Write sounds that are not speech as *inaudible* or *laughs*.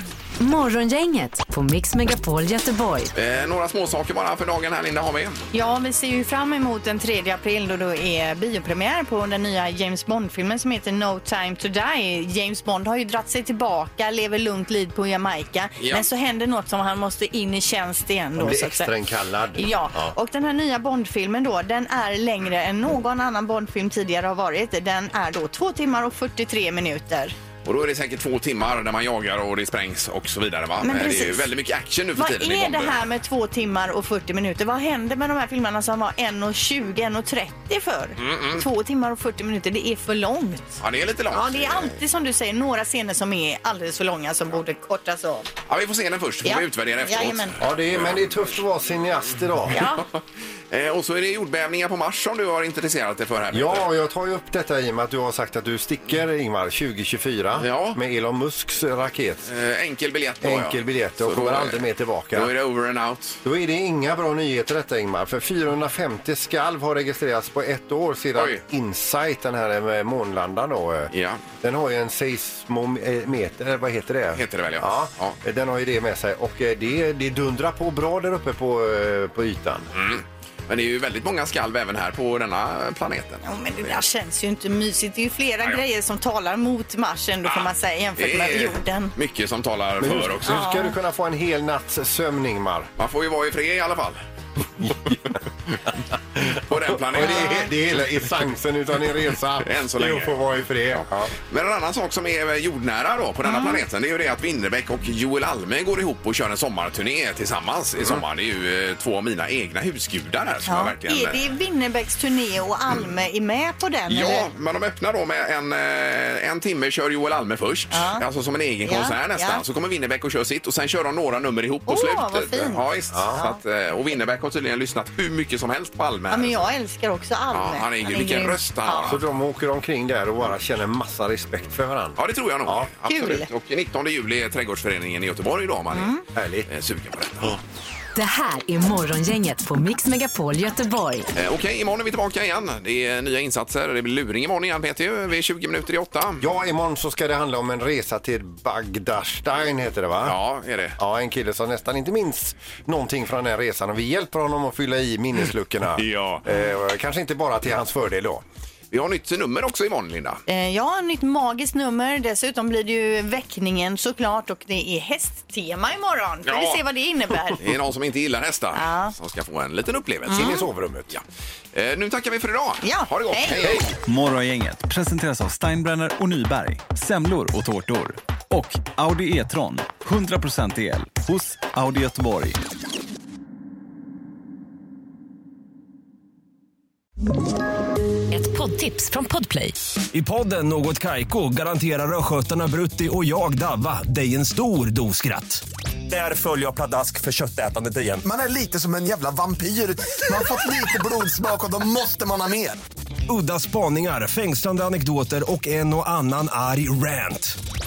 Morgongänget på Mix Megapol Göteborg. Eh, några småsaker bara för dagen här Linda har vi. Ja, vi ser ju fram emot den 3 april då det är biopremiär på den nya James Bond-filmen som heter No time to die. James Bond har ju dratt sig tillbaka, lever lugnt liv på Jamaica. Ja. Men så händer något som han måste in i tjänst igen då. Han blir så att säga. extrainkallad. Ja, och den här nya Bondfilmen då, den är längre än någon annan Bondfilm tidigare har varit. Den är då 2 timmar och 43 minuter. Och då är det säkert två timmar där man jagar och det sprängs och så vidare va? Men Eh, det är ju precis. väldigt mycket action nu för Vad tiden. i är det Bond. här med två timmar och 40 minuter? Vad hände med de här filmerna som var 1.20, 1.30 förr? Mm, mm. Två timmar och 40 minuter, det är för långt. Ja, det är lite långt. Ja, det är alltid som du säger, några scener som är alldeles för långa som borde kortas av. Ja, vi får se den först, får Ja. vi utvärdera efteråt. Jajamän. Ja, det är, men det är tufft att vara cineast idag. Eh, och så är det jordbävningar på Mars som du har intresserat dig för här. Peter. Ja, jag tar ju upp detta i och med att du har sagt att du sticker, Ingmar, 2024 med Elon Musks raket. Eh, enkel biljett då, Enkel biljett och Så kommer då är- aldrig mer tillbaka. Då är det over and out. Då är det inga bra nyheter detta Ingmar, för 450 skalv har registrerats på ett år sedan Oj. Insight, den här eh, månlandaren då. eh, Ja. Den har ju en seismometer, eller eh, vad heter det? Heter det väl, ja. Eh, Den har ju det med sig och eh, det, det dundrar på bra där uppe på, eh, på ytan. Mm. Men det är ju väldigt många skalv även här på denna planeten. Ja, men det där känns ju inte mysigt. Det är ju flera Ja, ja. grejer som talar mot Mars ändå får man säga jämfört Det med är jorden. Mycket som talar Men hur, för också. hur ska du kunna få en hel natts sömn Ingmar? Man får ju vara i fred i alla *laughs* fall. på den planeten. Och det är- det är hela essensen utav din resa. *laughs* Än så Det är länge. att få vara i fred. Men en annan sak som är eh, jordnära då på denna Mm. planeten det är ju det att Winnerbäck och Joel Alme går ihop och kör en sommarturné tillsammans i sommar. Det är ju eh, två av mina egna husgudar här som jag Mm. Ja. verkligen... eh, Mm. Är det Winnerbäcks turné och Alme är med på den? Ja, eller? men de öppnar då med en, eh, en timme kör Joel Alme först, Ja. alltså som en egen Ja, konsert nästan. ja. Så kommer Winnerbäck och kör sitt och sen kör de några nummer ihop på Åh, vad slutet. fint. Ja, visst. Ja. Så att, eh, och Winnerbäck har tydligen lyssnat hur mycket som helst på Alme. Ja, men här. jag älskar också Alme. Ja, han är ju vilken grym. röst han har. Så de åker omkring där och bara känner massa respekt för varandra. Ja, det tror jag nog. Absolut. Kul. Och 19 juli är Trädgårdsföreningen i Göteborg idag om man Mm. är eh, sugen på detta. Det här är Morgongänget på Mix Megapol Göteborg. Eh, Okej, imorgon är vi tillbaka igen. Det är nya insatser. Det blir luring imorgon igen, Peter. ju. Vi är 20 minuter i åtta. Ja, imorgon så ska det handla om en resa till Bagdadstein heter det va? Ja, är det. Ja, en kille som nästan inte minns någonting från den här resan och vi hjälper honom att fylla i *laughs* minnesluckorna. Ja. eh, kanske inte bara till hans fördel då. Vi har nytt nummer också imorgon, Linda. Eh, Ja, nytt magiskt nummer. Dessutom blir det ju väckningen såklart och det är hästtema imorgon. Får Ja. vi se vad det innebär. Det är någon som inte gillar hästar Ja. Mm. som ska få en liten upplevelse. In i sovrummet. Ja. Eh, nu tackar vi för idag. Ja, Ha det gott. hej. Morgongänget presenteras av Steinbrenner och Nyberg, semlor och tårtor. Och Audi E-tron, 100% el, hos Audi Göteborg. Ett poddtips från Podplay. I podden Något Kaiko garanterar östgötarna Brutti och jag, Davva, dig en stor dos skratt. Där följer jag pladask för köttätandet igen. Man är lite som en jävla vampyr. Man har fått lite blodsmak och då måste man ha mer. Udda spaningar, fängslande anekdoter och en och annan arg rant.